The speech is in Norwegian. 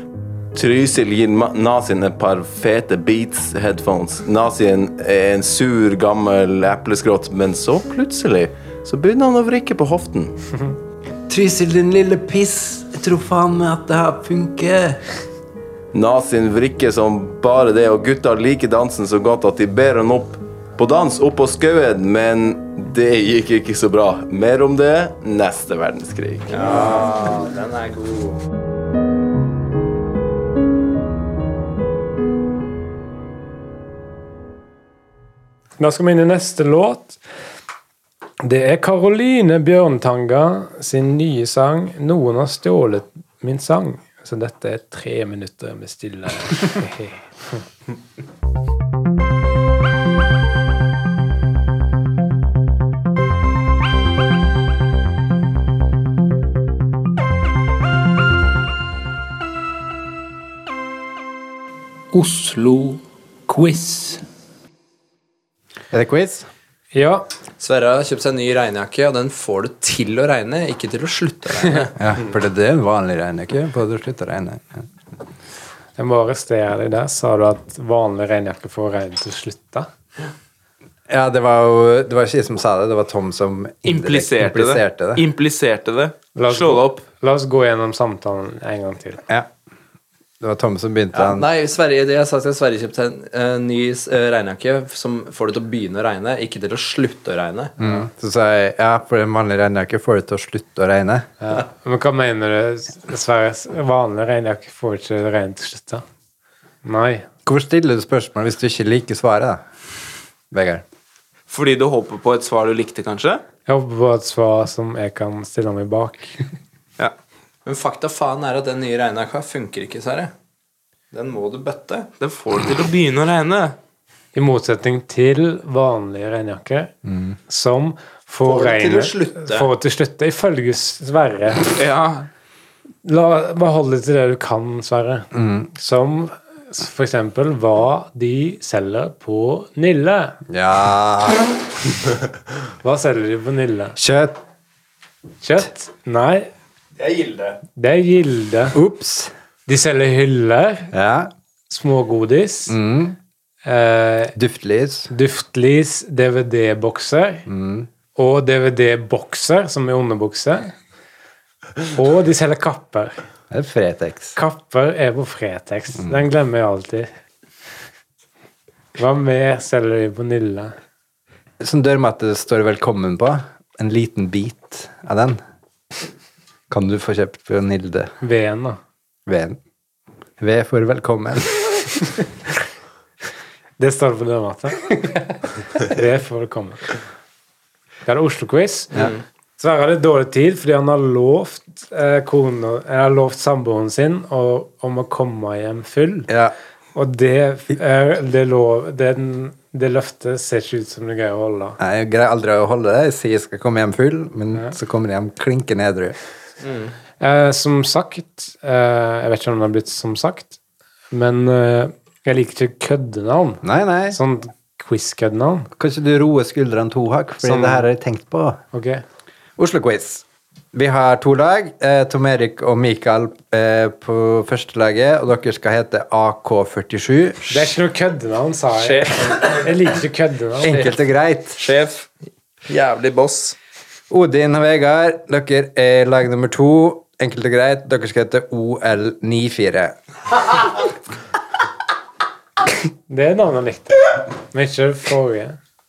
Trysil gir Ma- Nazin et par fete Beats-headphones. Nazin er en sur, gammel epleskrott, men så plutselig så begynner han å vrikke på hoften. Trysil, din lille piss. Jeg tror faen meg at det her funker. Nazin vrikker som bare det, og gutta liker dansen så godt at de ber han opp på dans opp på skauen, men det gikk ikke så bra. Mer om det neste verdenskrig. Da skal vi inn i neste låt. Det er Karoline Bjørntanga sin nye sang 'Noen har stjålet min sang'. Så dette er tre minutter med stille. Oslo-quiz. Er det quiz? ja, Sverre har kjøpt seg en ny regnjakke, og den får du til å regne, ikke til å slutte å regne. Ja, for det er en vanlig regnekke. Bare du slutter å regne. Ja. jeg må arrestere deg der. Sa du at vanlig regnjakke får regnet til å slutte? Ja, det var jo det var ikke jeg som sa det, det var Tom som Impliserte indirekte det. impliserte det. Impliserte det. La oss Slå gå- det opp. La oss gå gjennom samtalen en gang til. Ja. Det var Tom som begynte han. Nei, Sverre, det jeg sa til Sverre kjøpte en eh, ny uh, regnjakke som får det til å begynne å regne, ikke til å slutte å regne. Mm. Så sa jeg ja, for en vanlig regnejakke får det til å slutte å regne. Men hva mener du? Sverre, vanlig regnjakke får ikke regnet til å slutte? Nei. Hvorfor stiller du spørsmål hvis du ikke liker svaret, da? Vegard. Fordi du håper på et svar du likte, kanskje? Jeg håper på et svar som jeg kan stille meg bak. Ja. Men fakta faen er at den nye regnjakka funker ikke, Sverre. Den må du bøtte. Den får det til å begynne å regne. I motsetning til vanlige regnjakker, som får Får det til å regnet slutte. Får det til å slutte, ifølge Sverre. Ja. La, bare hold deg til det du kan, Sverre. Som for eksempel hva de selger på Nille. Ja Hva selger de på Nille? Kjøtt. Kjøtt? Nei. Det er Gilde. Det er Gilde. Ops. De selger hyller, Ja. smågodis, Mm. eh, Duftlys. duftlys, DVD-bokser og DVD-bokser, som er underbukse. Og de selger kapper. Det er Fretex. Kapper er på Fretex. Den glemmer jeg alltid. Hva mer selger de på Nille? Som dørmatte står det 'velkommen' på. En liten bit av den kan du få kjøpt på Nilde Veden, da. V-en. V for velkommen. Det står det på dørmatta. Det får det komme. Det er Oslo-quiz. Sverre hadde dårlig tid fordi han har lovt, eh, kona, han har lovt samboeren sin å, om å komme hjem full. Ja. Og det, er, det, lov, det, er den- det løftet ser ikke ut som det greier å holde. Nei, Jeg greier aldri å holde det. Jeg sier jeg skal komme hjem full, men så kommer jeg hjem klinke nedru. Eh, som sagt eh, Jeg vet ikke om det har blitt som sagt, men eh, jeg liker ikke køddenavn. Nei, nei. Sånn quiz-køddenavn. Kanskje du roer skuldrene to hakk, for det her har jeg tenkt på. Ok. Oslo-quiz. Vi har to lag. Eh, Tom Erik og Mikael eh, på første laget, og dere skal hete AK47. Det er ikke noe køddenavn, sa jeg. Jeg liker ikke køddenavn. Enkelt og greit. Sjef. Jævlig boss. Odin og Vegard, dere er lag nummer to. Enkelt og greit, dere skal hete OL94. Det er navnet han likte. Men ikke det forrige.